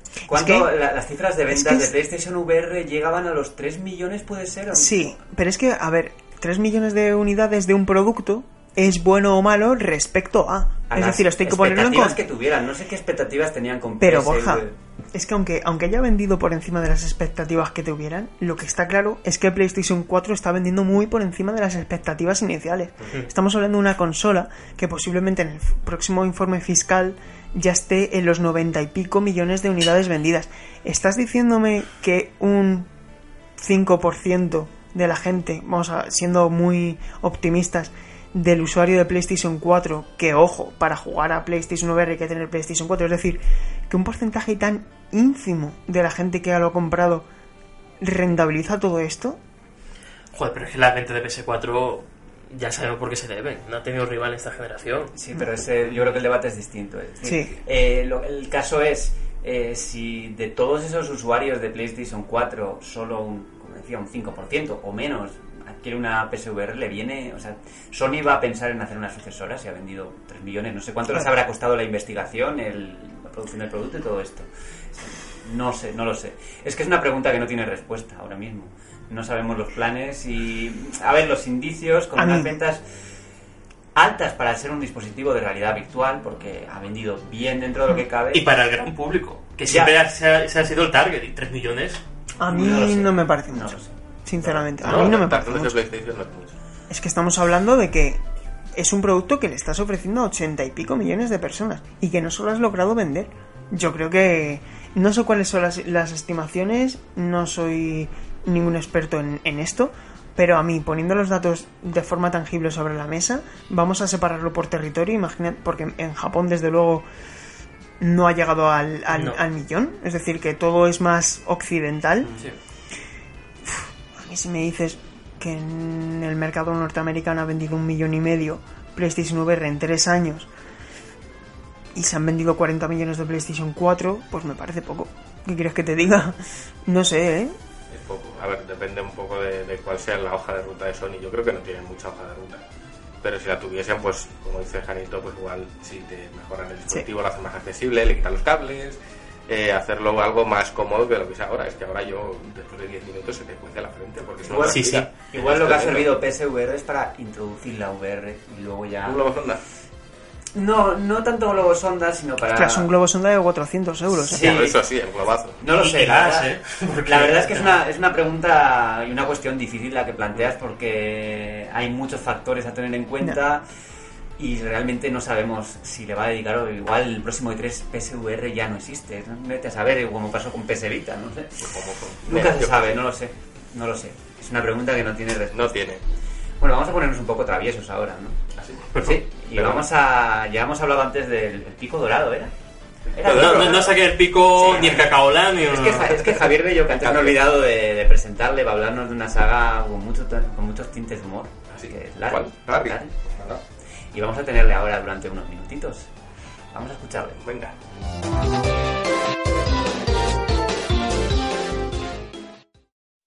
¿Cuánto, que- la- las cifras de es ventas de PlayStation VR llegaban a los 3 millones, puede ser? ¿O- Sí, pero es que, a ver, 3 millones de unidades de un producto es bueno o malo respecto a. A es decir, esto hay que ponerlo en con... que tuvieran. No sé qué expectativas tenían con Pero. Borja, es que aunque, aunque haya vendido por encima de las expectativas que tuvieran, lo que está claro es que PlayStation 4 está vendiendo muy por encima de las expectativas iniciales. Estamos hablando de una consola que posiblemente en el próximo informe fiscal ya esté en los 90 y pico millones de unidades vendidas. ¿Estás diciéndome que un 5% de la gente, vamos a, siendo muy optimistas, del usuario de PlayStation 4, que ojo, para jugar a PlayStation VR hay que tener PlayStation 4, es decir, que un porcentaje tan ínfimo de la gente que ya lo ha comprado rentabiliza todo esto, Joder, pero es que la venta de PS4 ya sabemos por qué se debe. No ha tenido rival en esta generación. Sí, pero ese, yo creo que el debate es distinto. Es decir, Sí. eh, lo- el caso es, eh, si de todos esos usuarios de PlayStation 4, solo un, decía, un 5% o menos adquiere una PSVR, le viene... O sea, Sony va a pensar en hacer una sucesora si ha vendido 3 millones. No sé cuánto les habrá costado la investigación, el- la producción del producto y todo esto. No sé, no lo sé. Es que es una pregunta que no tiene respuesta ahora mismo. No sabemos los planes y... A ver, los indicios con unas ventas altas para ser un dispositivo de realidad virtual porque ha vendido bien dentro de lo que cabe. Y para el gran público, que siempre ha, se ha, se ha sido el target, y 3 millones. A mí No me parece mucho. Sinceramente, a mí no me parece mucho. Es que estamos hablando de que es un producto que le estás ofreciendo a ochenta y pico millones de personas y que no solo has logrado vender. Yo creo que no sé cuáles son las, las estimaciones, no soy ningún experto en, en esto, pero a mí poniendo los datos de forma tangible sobre la mesa, vamos a separarlo por territorio, imagina, porque en Japón desde luego no ha llegado al, al- No. al millón, es decir, que todo es más occidental. Sí. A mí si me dices que en el mercado norteamericano ha vendido un millón y medio PlayStation VR en tres años y se han vendido 40 millones de PlayStation 4, pues me parece poco. ¿Qué quieres que te diga? No sé, ¿eh? Es poco. A ver, depende un poco de, de cuál sea la hoja de ruta de Sony. Yo creo que no tienen mucha hoja de ruta. Pero si la tuviesen, pues, como dice Janito, pues igual si te mejoran el dispositivo, lo hacen más accesible, le quitan los cables, eh, hacerlo algo más cómodo que lo que es ahora. Es que ahora yo, después de 10 minutos, se te cuece la frente, porque si no Igual, sí. Igual lo que ha servido PSVR es para introducir la VR y luego ya... No, no tanto globos sonda, sino para... Claro, es un globo sonda de 400 euros. ¿eh? Sí. Eso sí, el globazo. No lo Y- sé, la, más, verdad, ¿eh? La verdad es que es una, es una pregunta y una cuestión difícil la que planteas porque hay muchos factores a tener en cuenta y realmente no sabemos si le va a dedicar o igual el próximo E3 PSVR ya no existe. Vete a saber como pasó con PS Vita, no sé. Pues Nunca se sabe, no lo sé. No lo sé. Es una pregunta que no tiene respuesta. No tiene. Bueno, vamos a ponernos un poco traviesos ahora, ¿no? Así. Sí, y Pero- vamos a... Ya hemos hablado antes del el pico dorado, ¿era? Era Pero pico No, no, dorado. no saqué el pico Sí. ni el cacaolán ni Es que, Ja- es que Javier Bello, que antes me he olvidado de, de presentarle, va a hablarnos de una saga con, mucho, con muchos tintes de humor. Así que, Larry, ¿Cuál? Larry. Larry. Y vamos a tenerle ahora durante unos minutitos. Vamos a escucharle. Venga.